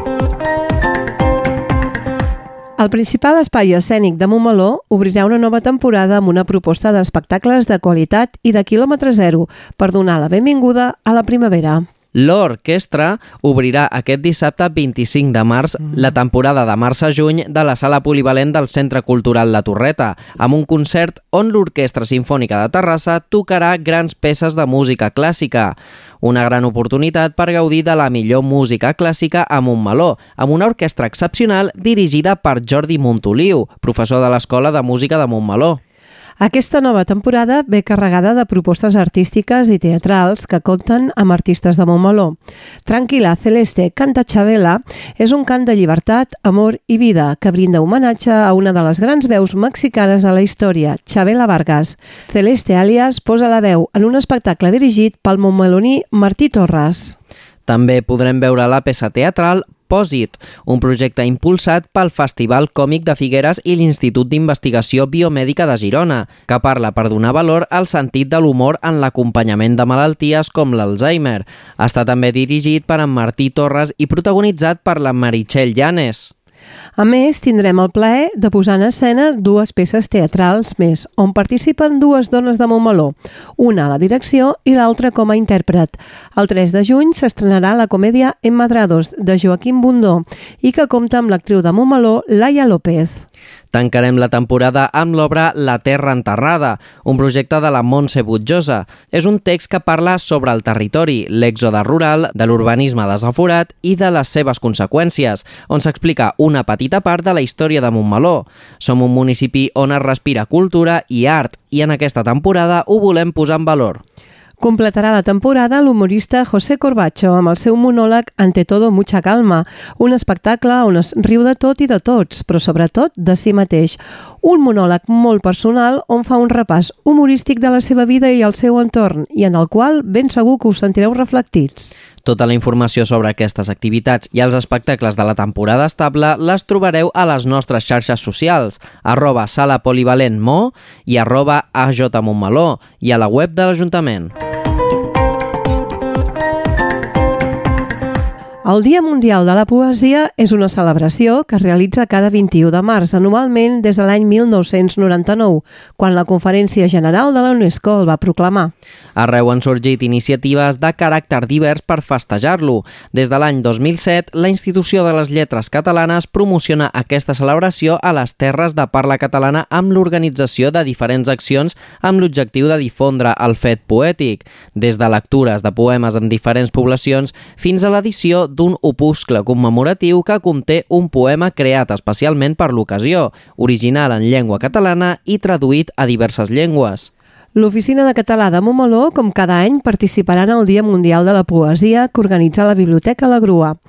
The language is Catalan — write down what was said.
El principal espai escènic de Montmeló obrirà una nova temporada amb una proposta d'espectacles de qualitat i de quilòmetre zero per donar la benvinguda a la primavera. L'Orquestra obrirà aquest dissabte 25 de març la temporada de març a juny de la Sala Polivalent del Centre Cultural La Torreta, amb un concert on l'Orquestra Simfònica de Terrassa tocarà grans peces de música clàssica. Una gran oportunitat per gaudir de la millor música clàssica a Montmeló, amb una orquestra excepcional dirigida per Jordi Montoliu, professor de l'Escola de Música de Montmeló. Aquesta nova temporada ve carregada de propostes artístiques i teatrals que compten amb artistes de Montmeló. Tranquila Celeste Canta Chabela és un cant de llibertat, amor i vida que brinda homenatge a una de les grans veus mexicanes de la història, Chabela Vargas. Celeste Alias posa la veu en un espectacle dirigit pel montmeloní Martí Torres. També podrem veure la peça teatral Pòsit, un projecte impulsat pel Festival Còmic de Figueres i l'Institut d'Investigació Biomèdica de Girona, que parla per donar valor al sentit de l'humor en l'acompanyament de malalties com l'Alzheimer. Està també dirigit per en Martí Torres i protagonitzat per la Meritxell Llanes. A més, tindrem el plaer de posar en escena dues peces teatrals més, on participen dues dones de Montmeló, una a la direcció i l'altra com a intèrpret. El 3 de juny s'estrenarà la comèdia Emmadrados, de Joaquim Bundó, i que compta amb l'actriu de Montmeló, Laia López. Tancarem la temporada amb l'obra La Terra Enterrada, un projecte de la Montse Butjosa. És un text que parla sobre el territori, l'èxode rural, de l'urbanisme desaforat i de les seves conseqüències, on s'explica una petita part de la història de Montmeló. Som un municipi on es respira cultura i art i en aquesta temporada ho volem posar en valor. Completarà la temporada l'humorista José Corbacho amb el seu monòleg Ante todo mucha calma, un espectacle on es riu de tot i de tots, però sobretot de si mateix. Un monòleg molt personal on fa un repàs humorístic de la seva vida i el seu entorn i en el qual ben segur que us sentireu reflectits. Tota la informació sobre aquestes activitats i els espectacles de la temporada estable les trobareu a les nostres xarxes socials, arroba sala polivalent mo i arroba ajmontmeló i a la web de l'Ajuntament. El Dia Mundial de la Poesia és una celebració que es realitza cada 21 de març, anualment des de l'any 1999, quan la Conferència General de la UNESCO el va proclamar. Arreu han sorgit iniciatives de caràcter divers per festejar-lo. Des de l'any 2007, la Institució de les Lletres Catalanes promociona aquesta celebració a les terres de parla catalana amb l'organització de diferents accions amb l'objectiu de difondre el fet poètic, des de lectures de poemes en diferents poblacions fins a l'edició d'un opuscle commemoratiu que conté un poema creat especialment per l'ocasió, original en llengua catalana i traduït a diverses llengües. L'Oficina de Català de Montmeló, com cada any, participarà en el Dia Mundial de la Poesia que organitza la Biblioteca La Grua.